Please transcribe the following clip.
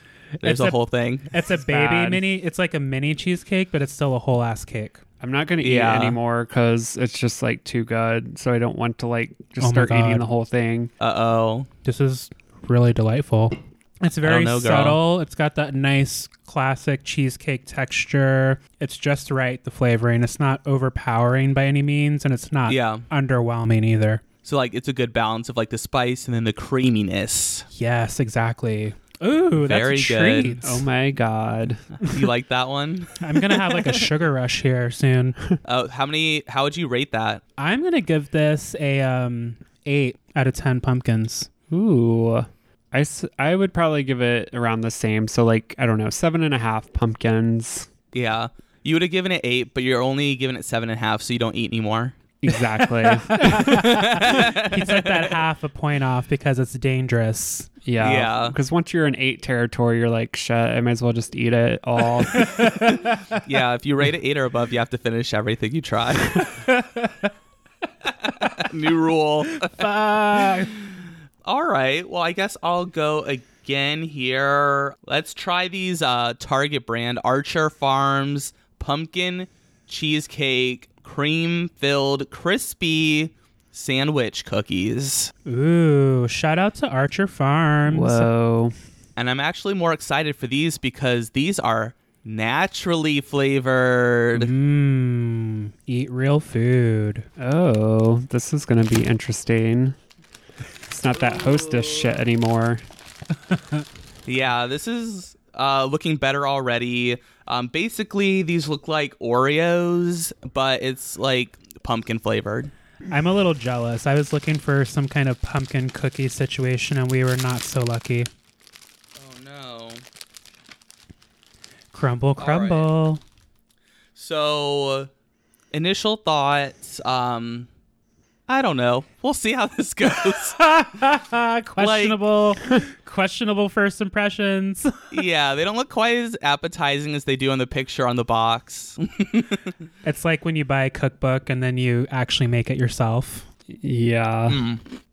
There's It's a a- whole thing. It's a baby bad. mini. It's like a mini cheesecake, but it's still a whole ass cake. I'm not gonna eat Yeah. it anymore because it's just like too good. So I don't want to like just Oh my start eating God. the whole thing. Uh oh. This is really delightful. It's very know, girl. subtle. It's got that nice classic cheesecake texture. It's just right, the flavoring. It's not overpowering by any means, and it's not Yeah. underwhelming either. So like it's a good balance of like the spice and then the creaminess. Yes, exactly. Ooh, that's Very a good. treat. Oh my god. You like that one? I'm gonna have like a sugar rush here soon. Uh, how many? How would you rate that? I'm gonna give this a um eight out of ten pumpkins. Ooh. I, s- I would probably give it around the same. So, like, I don't know, seven and a half pumpkins. Yeah. You would have given it eight, but you're only giving it seven and a half, so you don't eat anymore. Exactly. He took that half a point off because it's dangerous. Yeah. Yeah. Because once you're in eight territory, you're like, shit, I might as well just eat it all. yeah, if you rate it eight or above, you have to finish everything you try. New rule. Fuck. All right. Well, I guess I'll go again here. Let's try these uh, Target brand Archer Farms pumpkin cheesecake cream filled crispy sandwich cookies. Ooh, shout out to Archer Farms. Whoa. And I'm actually more excited for these because these are naturally flavored. Mm-hmm. Mmm, eat real food. Oh, this is going to be interesting. It's not that hostess shit anymore. Yeah, this is uh, looking better already. Um, basically, these look like Oreos, but it's like pumpkin flavored. I'm a little jealous. I was looking for some kind of pumpkin cookie situation and we were not so lucky. Oh no. Crumble, right. crumble. So, initial thoughts. Um, I don't know. We'll see how this goes. Ah, questionable, questionable first impressions. yeah, they don't look quite as appetizing as they do on the picture on the box. it's like when you buy a cookbook and then you actually make it yourself. Yeah.